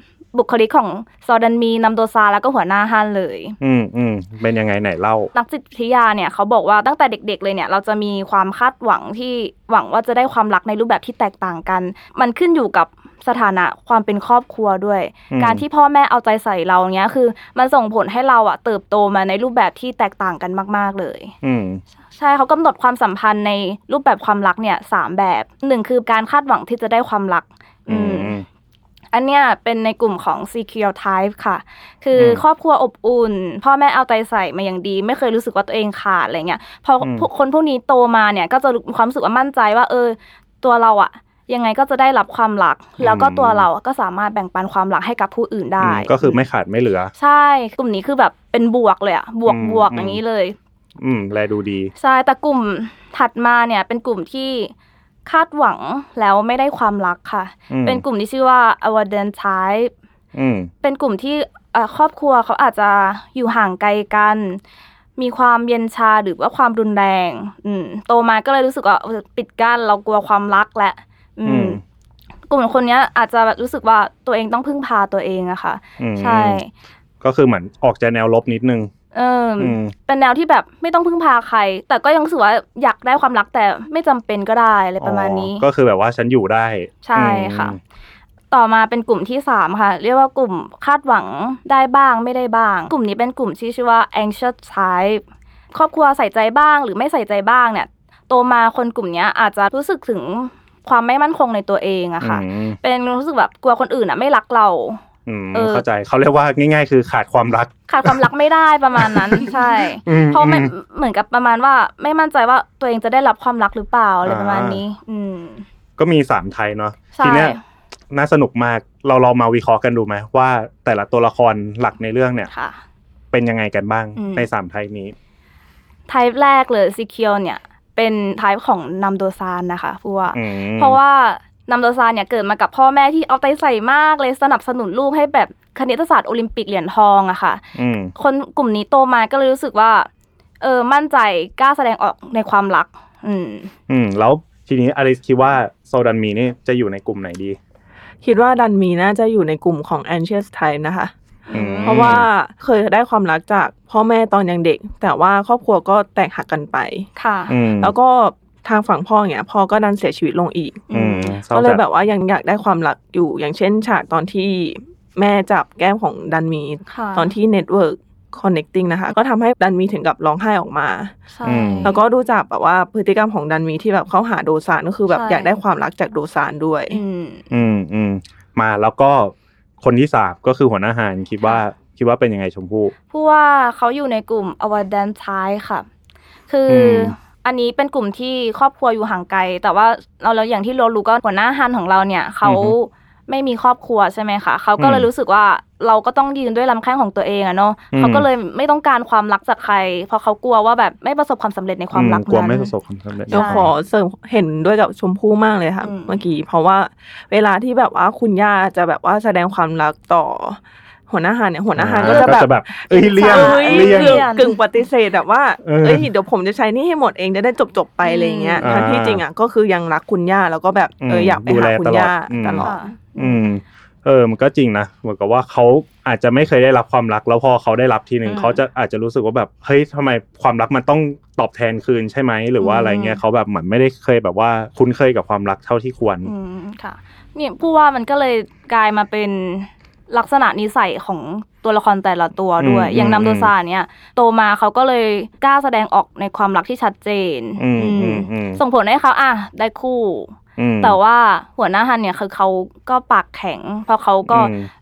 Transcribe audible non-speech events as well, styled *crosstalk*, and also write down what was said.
บุคลิกของซอดันมีนำโดซาแล้วก็หัวหน้าฮันเลย อืมอืมเป็นยังไงไหนเล่า นักจิตวิทยาเนี่ยเขาบอกว่าตั้งแต่เด็กๆเลยเนี่ย เราจะมีความคาดหวังที่หวังว่าจะได้ความรักในรูปแบบที่แตกต่างกัน มันขึ้นอยู่กับสถานะความเป็นครอบครัวด้วย อืม การที่พ่อแม่เอาใจใส่เราเนี้ยคือ มันส่งผลให้เราอะเติบโตมาในรูปแบบที่แตกต่างกันมากๆเลย อืม ใช่เขากำหนดความสัมพันธ์ในรูปแบบความรักเนี่ยสามแบบหนึ่งคือการคาดหวังที่จะได้ความรัก อืม อันเนี้ยเป็นในกลุ่มของ secure type ค่ะ คืออ ม ครอบครัวอบอุ่น พ่อแม่เอาใจใส่มาอย่างดี ไม่เคยรู้สึกว่าตัวเองขาดอะไรเงี้ย พออ ม พวกคนพวกนี้โตมาเนี่ย ก็จะรู้ความรู้สึกว่ามั่นใจว่า เออ ตัวเราอะยังไงก็จะได้รับความรัก แล้วก็ตัวเราก็สามารถแบ่งปันความรักให้กับผู้อื่น อื ได้ มก็คือไม่ขาดไม่เหลือ ใช่ กลุ่มนี้คือแบบเป็นบวกเลยอะบวก อืม บวก อืม อย่างนี้เลย อืม แลดูดี ใช่แต่กลุ่มถัดมาเนี่ยเป็นกลุ่มที่คาดหวังแล้วไม่ได้ความรักค่ะ อืม เป็นกลุ่มที่ชื่อว่า avoidant type อืม เป็นกลุ่มที่เอ่อครอบครัวเขาอาจจะอยู่ห่างไกลกัน มีความเย็นชาหรือว่าความรุนแรงอืมโตมาก็เลยรู้สึกว่าเออปิดกั้นเรากลัวความรักแหละอื อื ม ม กลุ่มคนเนี้ยอาจจะแบบรู้สึกว่าตัวเองต้องพึ่งพาตัวเองอะค่ะ อืม ใช่ ก็คือเหมือนออกจะแนวลบนิดนึง เอออ อืม เป็นแนวที่แบบไม่ต้องพึ่งพาใคร แต่ก็ยังรู้สึกว่าอยากได้ความรักแต่ไม่จำเป็นก็ได้อะไรประมาณนี้ อ๋อก็คือแบบว่าฉันอยู่ได้ ใช่ค่ะ ต่อมาเป็นกลุ่มที่สามค่ะ เรียกว่ากลุ่มคาดหวังได้บ้างไม่ได้บ้าง กลุ่มนี้เป็นกลุ่มที่ชื่อว่า anxious type ครอบครัวใส่ใจบ้างหรือไม่ใส่ใจบ้างเนี่ย โตมาคนกลุ่มเนี้ยอาจจะรู้สึกถึงความไม่มั่นคงในตัวเอง อืม อะค่ะ อืม เป็นรู้สึกแบบกลัวคนอื่นอะไม่รักเรา อืม เออ เข้าใจเขาเรียกว่าง่าย ๆ คือขาดความรัก ขาดความรักไม่ได้ประมาณ *laughs* นั้น ใช่ อืม เพราะไม่ อืม เหมือนกับประมาณว่าไม่มั่นใจว่าตัวเองจะได้รับความรักหรือเปล่าอะไรประมาณ อ่านี้ นี้ อืม ก็มีสามไทยเนาะ ใช่ ทีเนี้ยน่าสนุกมากเราลองมาวิเคราะห์กันดูไหมว่าแต่ละตัวละครหลักในเรื่องเนี่ย ค่ะ เป็นยังไงกันบ้าง อืม ในสามไทยนี้ ไทป์แรกเลยซีเคียวเนี่ย เป็นไทป์ของนัมโดซานนะคะพูดว่า อืม เพราะว่านัมโดซานเนี่ยเกิดมากับพ่อแม่ที่เอาใจใส่มากเลยสนับสนุนลูกให้แบบคณิตศาสตร์โอลิมปิกเหรียญทองอะค่ะ อืม คนกลุ่มนี้โตมาก็เลยรู้สึกว่าเออมั่นใจกล้าแสดงออกในความรัก อืม อืม แล้วทีนี้อลิสคิดว่าโซดันมีนี่จะอยู่ในกลุ่มไหนดี คิดว่าดันมีน่าจะอยู่ในกลุ่มของ anxious type นะคะ อืม เพราะว่าเคยได้ความรักจากพ่อแม่ตอนยังเด็ก แต่ว่าครอบครัวก็แตกหักกันไป ค่ะ อืม แล้วก็ทางฝั่งพ่อเนี่ยพ่อก็ดันเสียชีวิตลงอีก อืมศร้ ก็เลย จัด แบบว่ายังอยากได้ความรักอยู่ อย่างเช่นฉากตอนที่แม่จับแก้มของดันมี ค่ะ ตอนที่ Network Connecting นะคะ ก็ทำให้ดันมีถึงกับร้องไห้ออกมา ใช่ อืม แล้วก็ดูจากแบบว่าพฤติกรรมของดันมีที่แบบเขาหาโดซานก็คือแบบ ใช่ อยากได้ความรักจากโดซานด้วย อืม อืมอืมมาแล้วก็คนที่สามก็คือหัวหน้าหารคิดว่าคิดว่าเป็นยังไงชมพู่ ผู้ว่าเขาอยู่ในกลุ่มอวดานท้ายค่ะ คือ ม ออันนี้เป็นกลุ่มที่ครอบครัวอยู่ห่างไกล แต่ว่าเราเราอย่างที่เรารู้ก็หัวหน้าฮันของเราเนี่ยเขาไม่มีครอบครัวใช่ไหมคะเขาก็เลยรู้สึกว่าเราก็ต้องยืนด้วยลำแข้งของตัวเองอะเนาะเขาก็เลยไม่ต้องการความรักจากใคร เพราะเขากลัวว่าแบบไม่ประสบความสำเร็จในความรัก อืกลัวไม่ นั้น ประสบความสำเร็จ ใช่ เดี๋ยวขอเสริมเห็นด้วยกับชมพู่มากเลยค่ะ อืม เมื่อกี้เพราะว่าเวลาที่แบบว่าคุณย่าจะแบบว่าแสดงความรักต่อ หัวหน้าหานเนี่ยหัวหน้าหาน อ่า ก็จะ ก็จะ แบ แบบ บเอ้ยเลี่ยง อ้ เลี่ยง กึ่กึ่งปฏิเสธแบบว่า เออ เอ้ยเดี๋ยวผมจะใช้หนี่ให้หมดเองจะได้จบจบๆไปอะไรอย่างเงี้ย อืม ทั้งที่จริงอ่ะก็คือยังรักคุณย่าแล้วก็แบบเออ ม อยากไป ดู หา แล คุ ตลณอด ย่า อืม ตลอด ค่ะ อืม เออ มันก็จริงนะเหมือนกับว่าเขาอาจจะไม่เคยได้รับความรัก แล้วพอเขาได้รับทีหนึ่ง อืม เขาจะอาจจะรู้สึกว่าแบบเฮ้ยทำไมความรักมันต้องตอบแทนคืนใช่ไหมหรือว่า อืม อะไรเงี้ยเขาแบบเหมือนไม่ได้เคยแบบว่าคุ้นเคยกับความรักเท่าที่ควร อืมค่ะเนี่ยผู้ว่ามันก็เลยกลายมาเป็นลักษณะนิสัยของตัวละครแต่ละตัวด้วย อืม อย่าง อืม นำโดซาเนี่ยโตมาเขาก็เลยกล้าแสดงออกในความรักที่ชัดเจน อืม อืม อืมอืม ส่งผลให้เขาอ่ะได้คู่ อืม แต่ว่าหัวหน้าฮันเนี่ยคือเขาก็ปากแข็ง เพราะเขาก็ อืม